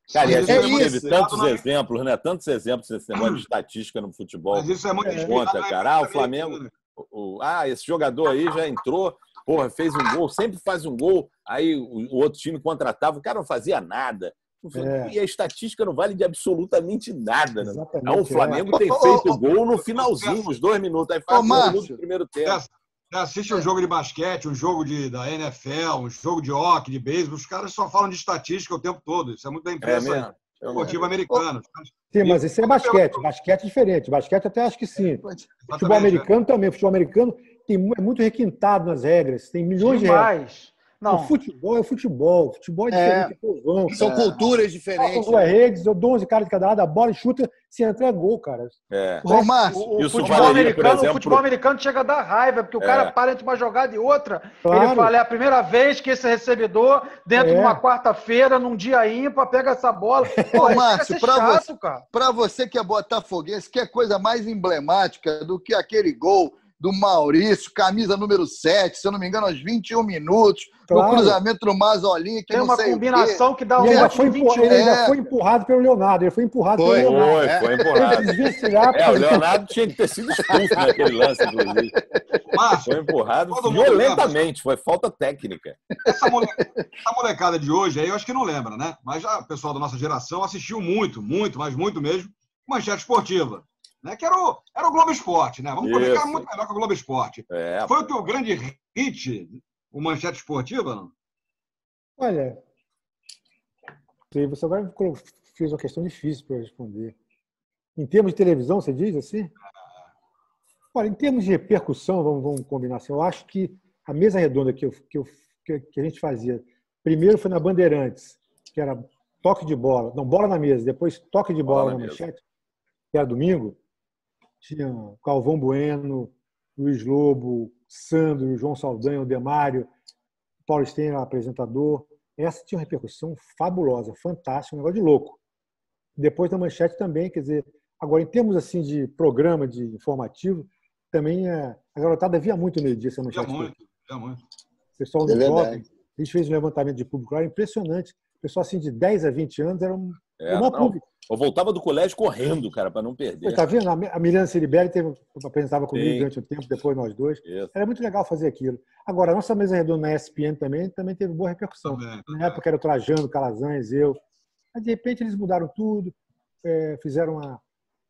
Cara, e a gente é teve tantos exemplos, né? Tantos exemplos desse negócio de estatística no futebol. Mas isso é muito conta, cara. Ah, o Flamengo. O, ah, esse jogador aí já entrou porra, fez um gol, sempre faz um gol, aí o, outro time contratava, o cara não fazia nada. É. E a estatística não vale de absolutamente nada. Né? Então, o Flamengo é. tem feito gol no finalzinho, uns dois minutos. Aí faz minutos do primeiro tempo. Você assiste um jogo de basquete, um jogo de, da NFL, um jogo de hockey, de beisebol, os caras só falam de estatística o tempo todo. Isso é muito da imprensa é esportiva americana. Sim, mas isso é basquete. Basquete é diferente. Basquete até acho que sim. Futebol americano também. Futebol americano tem, é muito requintado nas regras. Tem milhões Demais. de regras. Não. O futebol é futebol. Futebol é diferente. É. São é. culturas diferentes. São duas né? redes, eu dou 11 caras de cada lado, a bola e chuta, se entra é gol, cara. É. Ô, Márcio, o, o, futebol americano, exemplo, o futebol americano chega a dar raiva, porque o cara é. para entre uma jogada e outra. Claro. Ele fala, é a primeira vez que esse recebedor, dentro é. de uma quarta-feira, num dia ímpar, pega essa bola. Pô, Ô, Márcio, pra, você, pra você que é botafoguense, que é coisa mais emblemática do que aquele gol do Maurício, camisa número 7, se eu não me engano, aos 21 minutos, claro. no cruzamento do Mazolinha. Que Tem uma combinação que dá um ele ainda, foi, empurrado, ele ainda é. foi empurrado pelo Leonardo, ele foi empurrado foi, pelo Leonardo. Foi, foi empurrado. É, o Leonardo tinha que ter sido expulso naquele lance, inclusive. Mas, foi empurrado violentamente, foi falta técnica. Essa molecada, essa molecada de hoje aí, eu acho que não lembra, né? Mas já o pessoal da nossa geração assistiu muito, muito, mas muito mesmo, manchete esportiva né? que era o, era o Globo Esporte, né? Vamos colocar muito melhor que o Globo Esporte. É, Foi o teu grande hit, o Manchete Esportiva, não? Olha, você agora fez uma questão difícil para responder. Em termos de televisão, você diz assim? Olha, em termos de repercussão, vamos, vamos combinar assim, eu acho que a mesa redonda que, eu, que, eu, que a gente fazia, primeiro foi na Bandeirantes, que era toque de bola, não, bola na mesa, depois toque de bola, bola na, na manchete, que era domingo, tinha Calvão Bueno, Luiz Lobo, Sandro, João Saldanha, o Demário, Paulo Steiner, apresentador. Essa tinha uma repercussão fabulosa, fantástica, um negócio de louco. Depois da manchete também, quer dizer, agora em termos assim de programa, de informativo, também é, a garotada via muito meio dia essa manchete. Via muito, via muito. O pessoal no é shopping, a gente fez um levantamento de público lá, impressionante. O pessoal assim de 10 a 20 anos era um, é, uma público. Eu voltava do colégio correndo, cara, para não perder. Tá vendo? A Miriam Ciribelli teve, apresentava comigo Sim. durante um tempo, depois nós dois. Isso. Era muito legal fazer aquilo. Agora, a nossa mesa redonda na ESPN também, também teve boa repercussão. Também, também. Na época era o Trajano, Calazans, eu. Mas, de repente, eles mudaram tudo, é, fizeram uma,